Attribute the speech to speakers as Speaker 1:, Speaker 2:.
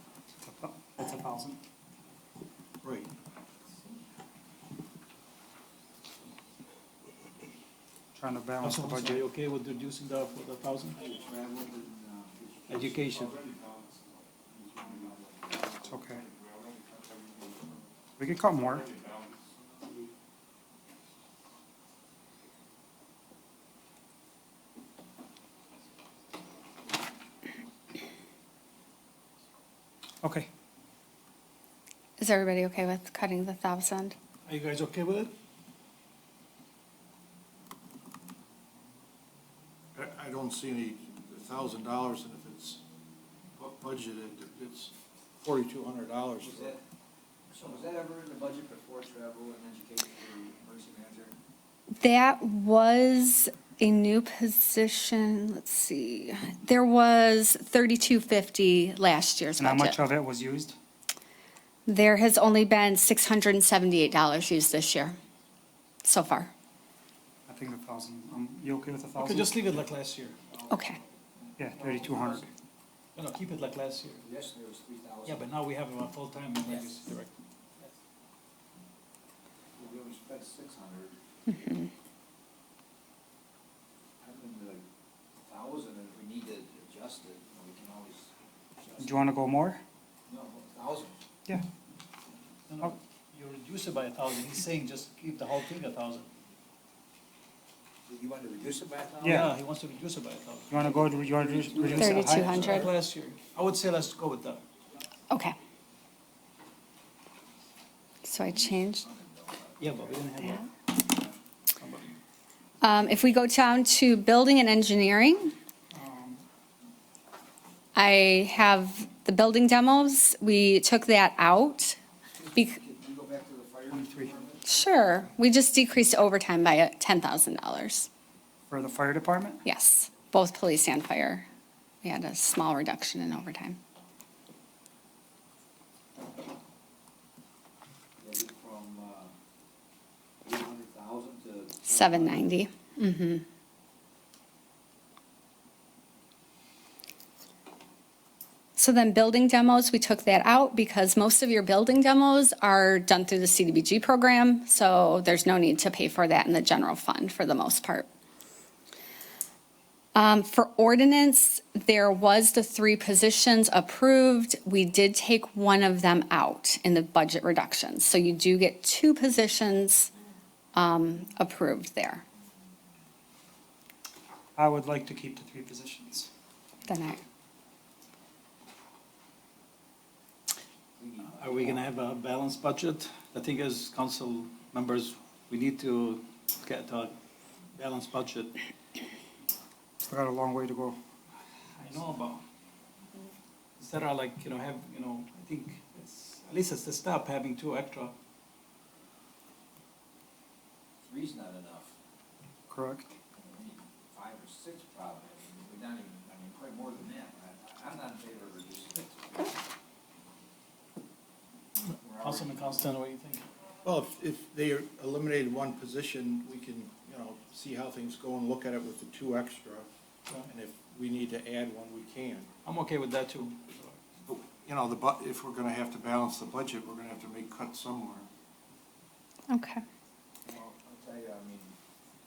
Speaker 1: hundred.
Speaker 2: That's a thousand.
Speaker 1: Right.
Speaker 2: Trying to balance the
Speaker 3: Councilman, are
Speaker 2: budget.
Speaker 3: you okay with reducing the, the thousand? Education.
Speaker 2: It's okay. We can cut more. Okay,
Speaker 4: Is everybody okay with cutting the thousand?
Speaker 3: Are you guys okay with it?
Speaker 1: I, I don't see any thousand dollars, and if it's bu- budgeted, it's forty-two hundred dollars.
Speaker 5: Was that, so was that ever in the budget before travel and education for emergency manager?
Speaker 4: That was a new position, let's see, there was thirty-two fifty last year's
Speaker 2: and how much
Speaker 4: budget.
Speaker 2: of it was used?
Speaker 4: There has only been six hundred and seventy-eight dollars used this year, so far.
Speaker 2: I think a thousand. Um, you okay with a
Speaker 3: Okay, just
Speaker 2: thousand?
Speaker 3: leave it like last year.
Speaker 4: Okay,
Speaker 2: Yeah, thirty-two hundred.
Speaker 3: No, no, keep it like last year.
Speaker 5: Yes, there was three thousand.
Speaker 3: Yeah, but now we have a full-time emergency
Speaker 5: Yes.
Speaker 3: director.
Speaker 5: We only spent six hundred.
Speaker 4: Mm-hmm.
Speaker 5: I mean, like, a thousand, and if we need to adjust it, you know, we can always
Speaker 2: Do
Speaker 5: adjust.
Speaker 2: you wanna go more?
Speaker 5: No, a thousand.
Speaker 2: Yeah,
Speaker 3: No, no, you reduce it by a thousand. He's saying just keep the whole thing a thousand.
Speaker 5: You want to reduce it by a thousand?
Speaker 2: Yeah.
Speaker 3: He wants to reduce it by a thousand.
Speaker 2: you wanna go, to- you wanna reduce reduce it higher?
Speaker 4: thirty-two hundred,
Speaker 3: Like last year. I would say let's go with that.
Speaker 4: okay. So I changed
Speaker 3: Yeah, but we didn't have
Speaker 4: that.
Speaker 3: that.
Speaker 4: Um, if we go down to building and engineering, I have the building demos, we took that out. bec-
Speaker 5: Can we go back to the fire
Speaker 2: Twenty-three
Speaker 5: department?
Speaker 4: Sure, we just decreased overtime by uh, $10,000.
Speaker 2: for the fire department?
Speaker 4: Yes, both police and fire. We had a small reduction in overtime.
Speaker 5: Is it from, uh, eight hundred thousand to?
Speaker 4: 790. Mm-hmm. So then building demos, we took that out because most of your building demos are done through the CDBG program, so there's no need to pay for that in the general fund for the most part. Um, for ordinance, there was the three positions approved. We did take one of them out in the budget reductions. So you do get two positions um, approved there.
Speaker 2: I would like to keep the three positions.
Speaker 4: Then I,
Speaker 3: Are we gonna have a balanced budget? The thing is, council members, we need to get a balanced budget.
Speaker 2: Still got a long way to go.
Speaker 3: I know about. Instead of like, you know, have, you know, I think it's, at least it's the stop having two extra.
Speaker 5: Three's not enough.
Speaker 2: Correct.
Speaker 5: We need five or six probably, I mean, we're not even, I mean, quite more than that, I, I'm not in favor of reducing it. to three. We're already-
Speaker 3: Councilman Constant, what do you think?
Speaker 1: Well, if, if they eliminated one position, we can, you know, see how things go and look at it with the two extra. And if we need to add one, we can.
Speaker 3: I'm okay with that too.
Speaker 1: But, You know, the bu, if we're gonna have to balance the budget, we're gonna have to make cuts somewhere.
Speaker 4: okay.
Speaker 5: Well, I'll tell you, I mean,